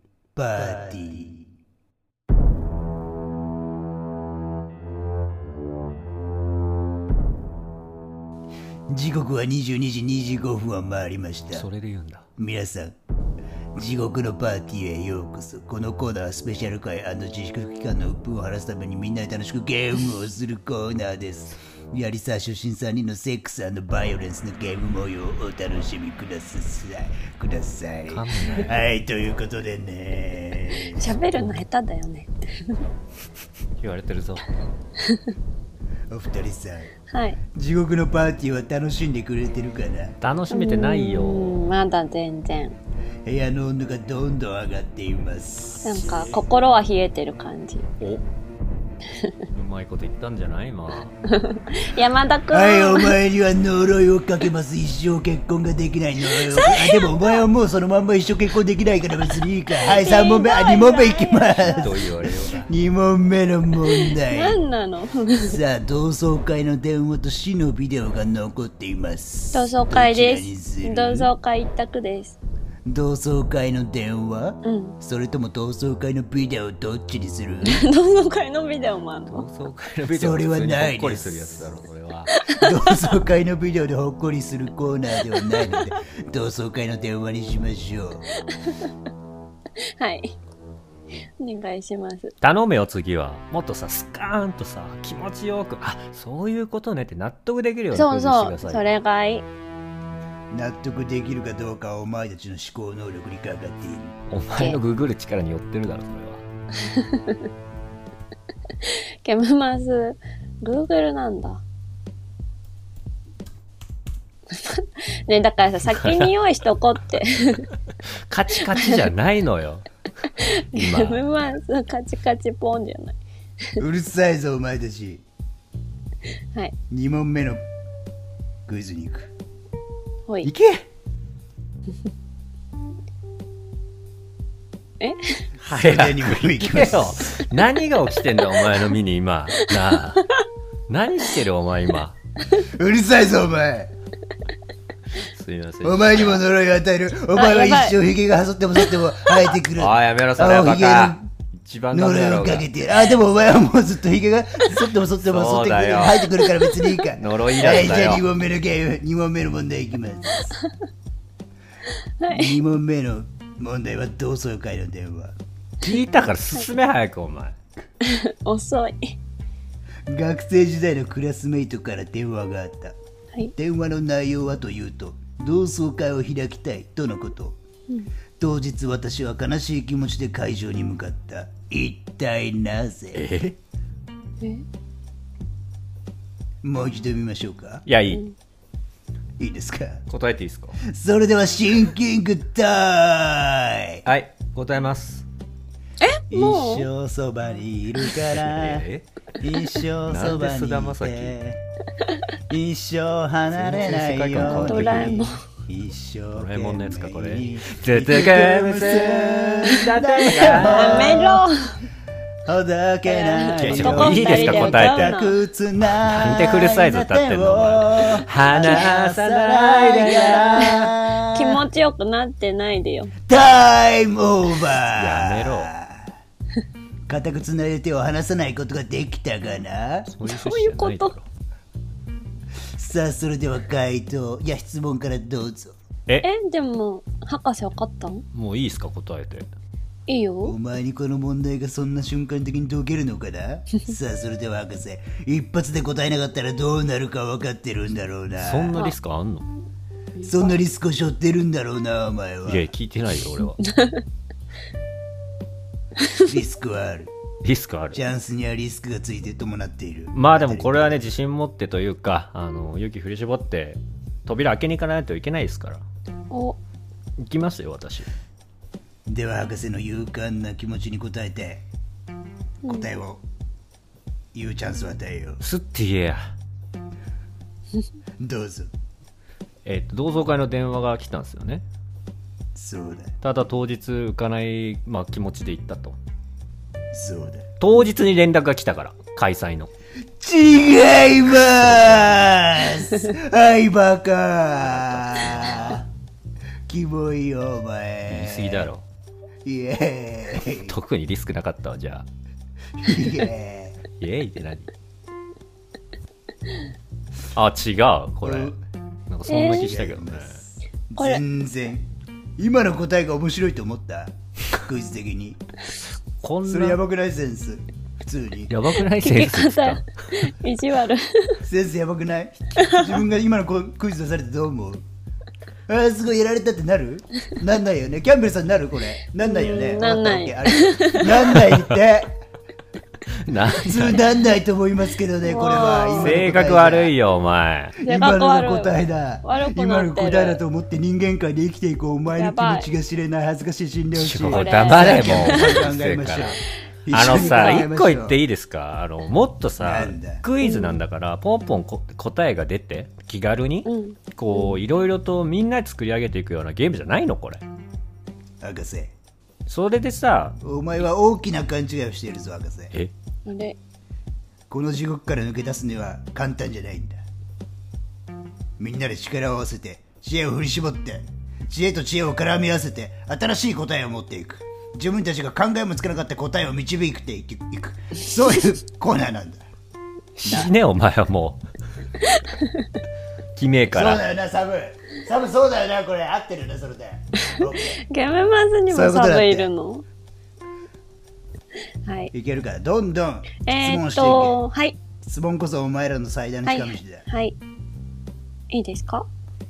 パーティー。時刻は22時25分を回りましたそれで言うんだ皆さん地獄のパーティーへようこそこのコーナーはスペシャル会自粛期間の鬱憤を晴らすためにみんなで楽しくゲームをするコーナーですやりさ初心3人のセックスバイオレンスのゲーム模様をお楽しみくださいください噛むはいということでね喋るの下手だよね。言われてるぞお二人さんはい。地獄のパーティーは楽しんでくれてるかな楽しめてないようんまだ全然。部屋の温度がどんどん上がっていますなんか心は冷えてる感じ。 おうまいこと言ったんじゃない今山田くん、はい、お前には呪いをかけます。一生結婚ができない呪いを。あでもお前はもうそのまんま一生結婚できないから別にいいか。はい、3問目、あ、2問目いきます。 どう言われようが2問目の問題。何なのさあ、同窓会の電話と死のビデオが残っています。同窓会でどちらす。に同する窓会一択です。同窓会の電話うん。それとも同窓会のビデオどっちにする 同窓会のビデオもある同の窓会のビデオそれはないですほっこりするやつだろこれは同窓会のビデオでほっこりするコーナーではないので、同窓会の電話にしましょう。はい。お願いします。頼めよ次はもっとさスカーンとさ気持ちよくあそういうことねって納得できるようそなう風にそう。してくださいそれがいい。納得できるかどうかはお前たちの思考能力にかかっているお前のググる力に寄ってるだろそれケムマス、Google なんだ。 ねだからさ、先に用意しとこうって。はカチカチじゃないの よ 今ケムマス、カチカチポンじゃない。うるさいぞお前たちはい。 2問目のクイズに行くほいい。け え早くにも行行けよ何が起きてんだお前の身に今なあ何してるお前今うるさいぞお前すいませんお前にも呪いを与えるお前はあやばい一生ヒゲがはそっても剃っても生えてくるああやめろそれはバカ一番ダメ呪だいろをうかがけてあでもお前はもうずっとヒゲが剃っても剃っても剃ってくそうだるよ生えてくるから別にいいか呪いなんだよはいじゃあ2問目のゲーム2問目の問題いきますはい2問目の問題は同窓会の電話聞いたから進め早くお前遅い。学生時代のクラスメイトから電話があったはい。電話の内容はというと同窓会を開きたいとのこと、当日私は悲しい気持ちで会場に向かった一体なぜええもう一度見ましょうかいやいいいいですか答えていいですかそれではシンキングタイはい答えますムもう一生そばにいるから え一生そばなんにでい菅て一生離れないようドにラえもん。一生ドラ懸え命もんのやつかこれに絶対ゲームセンだって やめろほどけないいや男いいですか答えててなんて古臭いぞ歌ってんのお前離さないで 気持ちよくなってないでよ。タイムオーバーやめろ固くつないで手を離さないことができたかなそういう趣旨じゃないだろそういうことさあそれでは回答いや質問からどうぞええ、でも、博士わかったんもういいですか答えていいおよ。前にこの問題がそんな瞬間的に解けるのかなさあそれでは博士一発で答えなかったらどうなるか分かってるんだろうなそんなリスクあんのそんなリスクを背負ってるんだろうなお前はいや聞いてないよ俺 はリスクはあるリスクあるチャンスにはリスクがついて伴っている。まあでもこれはね自信持ってというかあの勇気振り絞って扉開けに行かないといけないですからお、行きますよ私では博士の勇敢な気持ちに応えて、答えを言うチャンスを与えよう。すって言えやどうぞ。えっと同窓会の電話が来たんですよねそうだ、ただ当日浮かない、まあ、気持ちで行ったとそうだ。当日に連絡が来たから開催の違いますはい、バカキモいよ、お前。すぎだろイエーイ特にリスクなかったわじゃあイエーイイエーイって何あ違うこれなんかそんな気したけどね、これ全然今の答えが面白いと思ったクイズ的にこんそれやなばくないセンス普通にやばくない聞センきスです方か、意地悪。センスやばくない自分が今のこクイズ出されてどう思うあーすごいやられたってなるなんないよねキャンベルさんなるこれなんないよねうんなんない終わったっけあれなんないってなん普通なんないと思いますけど ねこれはもう性格悪いいよお前今の答えだ悪く今なってるの答えだと思って人間界で生きていくお前の気持ちが知れない恥ずかしい死んでほしいちょこれ黙れ考もうえましょうあのさ、一緒に考えましょう一個言っていいですかあの、もっとさなんだ、クイズなんだから、ポンポンこ答えが出て、気軽に、うん。こう、いろいろとみんなで作り上げていくようなゲームじゃないのこれ。博士それでさ、お前は大きな勘違いをしているぞ博士えあれこの地獄から抜け出すには簡単じゃないんだみんなで力を合わせて知恵を振り絞って知恵と知恵を絡み合わせて新しい答えを持っていく自分たちが考えもつかなかった答えを導いていくそういうコーナーなんだ死ね、お前はもう。決めえかそうら。だよなサブサブそうだよなこれ合ってるなそれ で OK ゲームマズにそういうもことだってサブいるのはい。いけるからどんどん質えー、問っしていけ、と、はい。質問こそお前らの最大のはい近道だ、。はい。いいですか